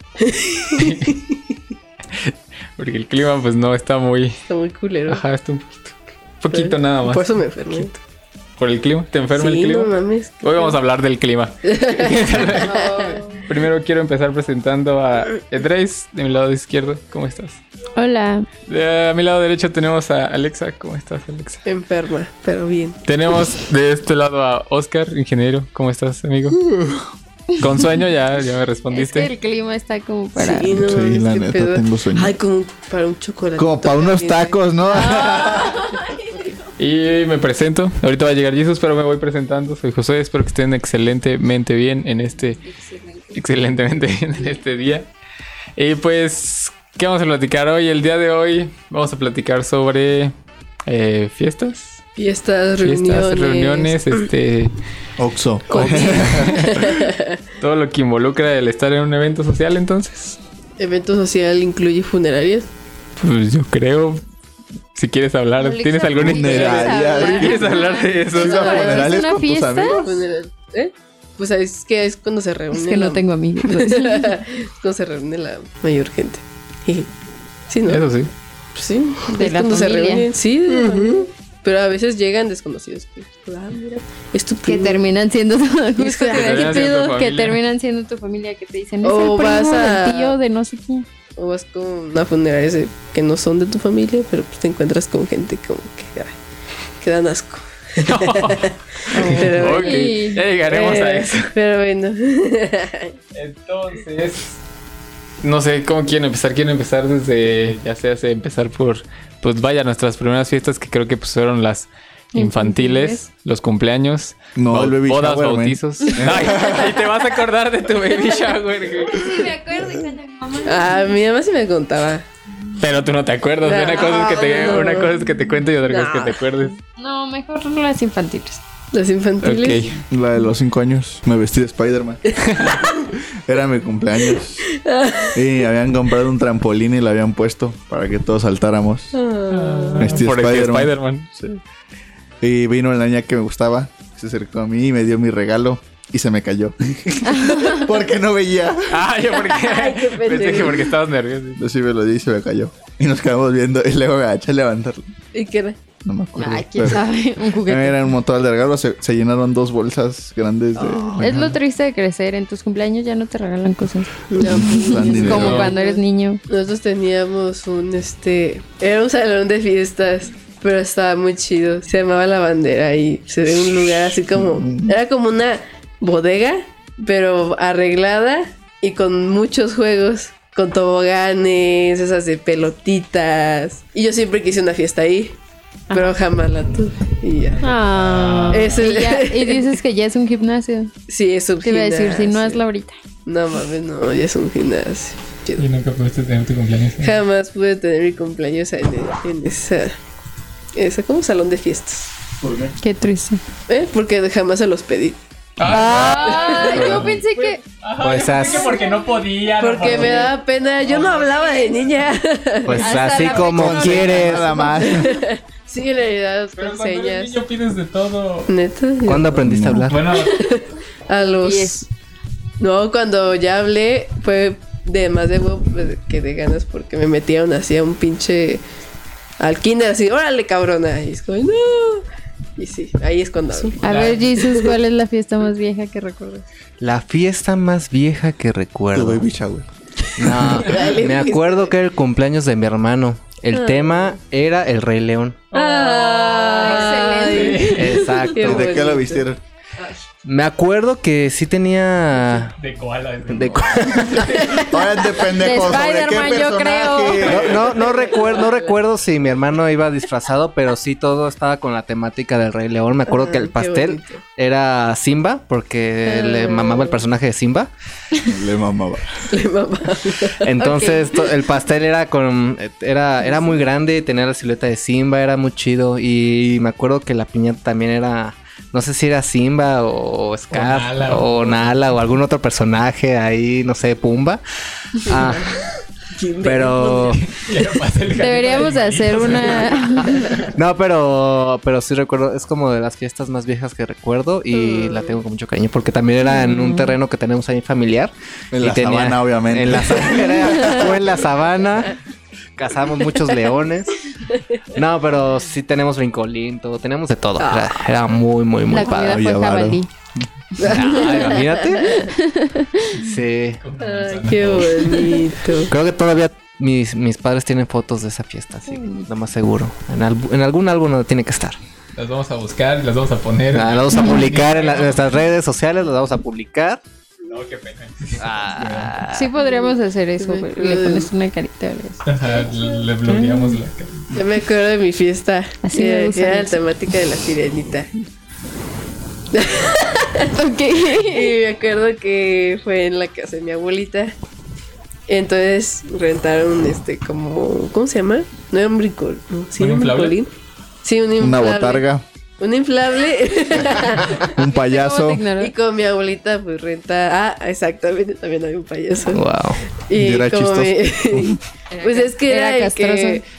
Porque el clima pues no está muy... Está muy culero. Ajá, está un poquito. Poquito nada más. Por eso me enfermé. Por el clima, ¿te enferma Pues, Sí, el clima? no mames. Hoy vamos a hablar del clima. Primero quiero empezar presentando a Edreis, de mi lado izquierdo. ¿Cómo estás? Hola, De- a mi lado derecho tenemos a Alexa. ¿Cómo estás, Alexa? Enferma, pero bien. Tenemos de este lado a Oscar, ingeniero. ¿cómo estás, amigo? Con sueño ya, ya me es que respondiste. el clima está como para... Sí, no Sí, mames, la qué neta, pedo. tengo sueño. Ay, como para un chocolate. ¿eh? Como para unos tacos, ¿no? Ah. Y me presento. Ahorita va a llegar Jesús, pero me voy presentando. Soy José. Espero que estén excelentemente bien en este, excelentemente bien en este día. Y pues, ¿qué vamos a platicar hoy? El día de hoy vamos a platicar sobre eh, fiestas, Fiestas, reuniones. fiestas, reuniones, este, Oxo. todo lo que involucra el estar en un evento social. Entonces. Evento social incluye funerarias. Pues yo creo. Si quieres hablar, Alexa, ¿tienes alguna ¿por qué idea? quieres Ya, ya, hablar? ¿por qué quieres hablar de eso? ¿Es ¿Ibas a funerales una con tus fiesta? amigos? Funeral- ¿Eh? Pues es que es cuando se reúne. Es que la- no tengo amigos. es cuando se reúne la mayor gente. sí, ¿no? Pues Eso sí. Sí, De es la cuando se familia. reúnen, sí. de la familia. Pero a veces llegan desconocidos. Ah, mira, es tu que primo. terminan siendo tu Es que ¿Qué terminan siendo tu pedo? que familia. terminan siendo tu familia que te dicen es O el vas primo a- del tío de no sé quién O vas con una funeraria de- que no son de tu familia, pero pues te encuentras con gente como que, ay, que dan asco. Pero ok, bueno. ya llegaremos a Eh, eso. Pero bueno. Entonces, no sé cómo quieren empezar. Quieren empezar desde, ya se hace empezar por, pues vaya, nuestras primeras fiestas que creo que pues, fueron las infantiles, Infantiles. los cumpleaños, No, bau- el baby bodas, shower, man. bautizos. Ay, y te vas a acordar de tu baby shower, güey. sí me acuerdo cuando mi mamá Ah, mi mamá sí me contaba. Pero tú no te acuerdas. No, una, cosa es que te, no. una cosa es que te cuento y otra cosa es No. que te acuerdes. no mejor las infantiles Las infantiles. Ok. La de los cinco años. Me vestí de Spider-Man. Era mi cumpleaños. Ah. Y habían comprado un trampolín y lo habían puesto para que todos saltáramos. Ah, Vestí de Por el que Spider-Man. Spider-Man. y vino la niña que me gustaba. Se acercó a mí y me dio mi regalo. Y se me cayó. Porque no veía. Ah, yo porque Ay, qué pendejo. pensé que porque estabas nervioso. Yo sí me lo di y se me cayó. Y nos quedamos viendo. Y luego me agaché a levantarlo. ¿Y qué era? No me acuerdo. ay quién pero- sabe un juguete Era un montón de regalos. Se, se llenaron dos bolsas grandes de. Oh. es lo triste de crecer en tus cumpleaños ya no te regalan cosas No, Tan pues, dinero. como cuando eres niño Nosotros teníamos un este. Era un salón de fiestas. Pero estaba muy chido. Se llamaba La Bandera y se ve un lugar así como. Era como una bodega, pero arreglada y con muchos juegos. Con toboganes, esas de pelotitas. Y yo siempre quise una fiesta ahí. Pero jamás la tuve. Y ya. Ah. Es el- y, ya- y dices que ya es un gimnasio Sí, es un te iba a decir si no gimnasio. hazlo ahorita No mames, no, ya es un gimnasio. Chido. nunca pudiste tener tu cumpleaños. Jamás pude tener mi cumpleaños en, en esa, esa como salón de fiestas. qué triste ¿Eh? Porque jamás se los pedí. Ay, Ah. yo pensé que Pues, as- porque no podía. Porque me daba pena, yo no hablaba de niña. pues Hasta así la como fecha no quieres. Nada más. Sí, la edad con señas. pides de todo. Neta. yo- ¿Cuándo aprendiste a hablar? Bueno, A Pues, los. Diez. No, cuando ya hablé fue de más de huevo pues, que de ganas porque me metieron así a un pinche. Al kinder, así, órale, cabrona. Y es como, no. Y sí, ahí es cuando hablé. A ver, Jesus, ¿cuál es la fiesta más vieja que recuerdas? La fiesta más vieja que Tu recuerdo. baby shower. No, me acuerdo que era el cumpleaños de mi hermano. El tema era el Rey León. Excelente. Qué Exacto. bueno. ¿De qué lo vistieron? Me acuerdo que sí tenía. de koala. de cu- Órale, pendejo. De ¿Sobre qué Spider-Man, yo No, personaje? no, no recuerdo, no recuerdo si mi hermano iba disfrazado, pero sí todo estaba con la temática del Rey León. Me acuerdo que Ay, el qué pastel bonito. era Simba, porque le mamaba el personaje de Simba. Le mamaba. Le mamaba. Entonces to- el pastel era con era era muy grande, tenía la silueta de Simba, era muy chido y me acuerdo que la piñata también era no sé si era Simba o Scar o Nala Nala. o, algún otro personaje ahí, no sé, Pumba. Ah, kinder. Pero. Deberíamos hacer una. No, pero, pero sí recuerdo, es como de las fiestas más viejas que recuerdo y la tengo con mucho cariño porque también era en un terreno que tenemos ahí familiar. En y la sabana, obviamente. En la sabana, fue en la sabana. Cazamos muchos leones. No, pero sí tenemos brincolín, todo, tenemos de todo. Era, era muy, muy, muy La padre. comida Oye, fue Varo. jabalí. Ah, imagínate. Sí. Ay, qué bonito. Creo que todavía mis, mis padres tienen fotos de esa fiesta, así que lo más seguro. En, albu- en algún álbum no tiene que estar. Las vamos a buscar y las vamos a poner. Ah, Las vamos a publicar en, la- en nuestras redes sociales, las vamos a publicar. No, qué pena. Ah, Sí podríamos hacer eso. Me Le acuerdo. pones una carita. ¿verdad? Ajá, le le bloqueamos la cara. Yo me acuerdo de mi fiesta. Así me Era- gusta era la mucho. temática de la sirenita. Y Ok. me acuerdo que fue en la casa de mi abuelita. Entonces rentaron este como ¿cómo se llama? No era un bricol, ¿no? sí, ¿Un un, inflable? bricolín. Sí, un Una inflable. botarga, Un inflable. un payaso. ¿Cómo te ignoró? y con mi abuelita pues renta, ah, exactamente, también había un payaso. wow. Y Era como chistoso. me- pues es que era, Era el que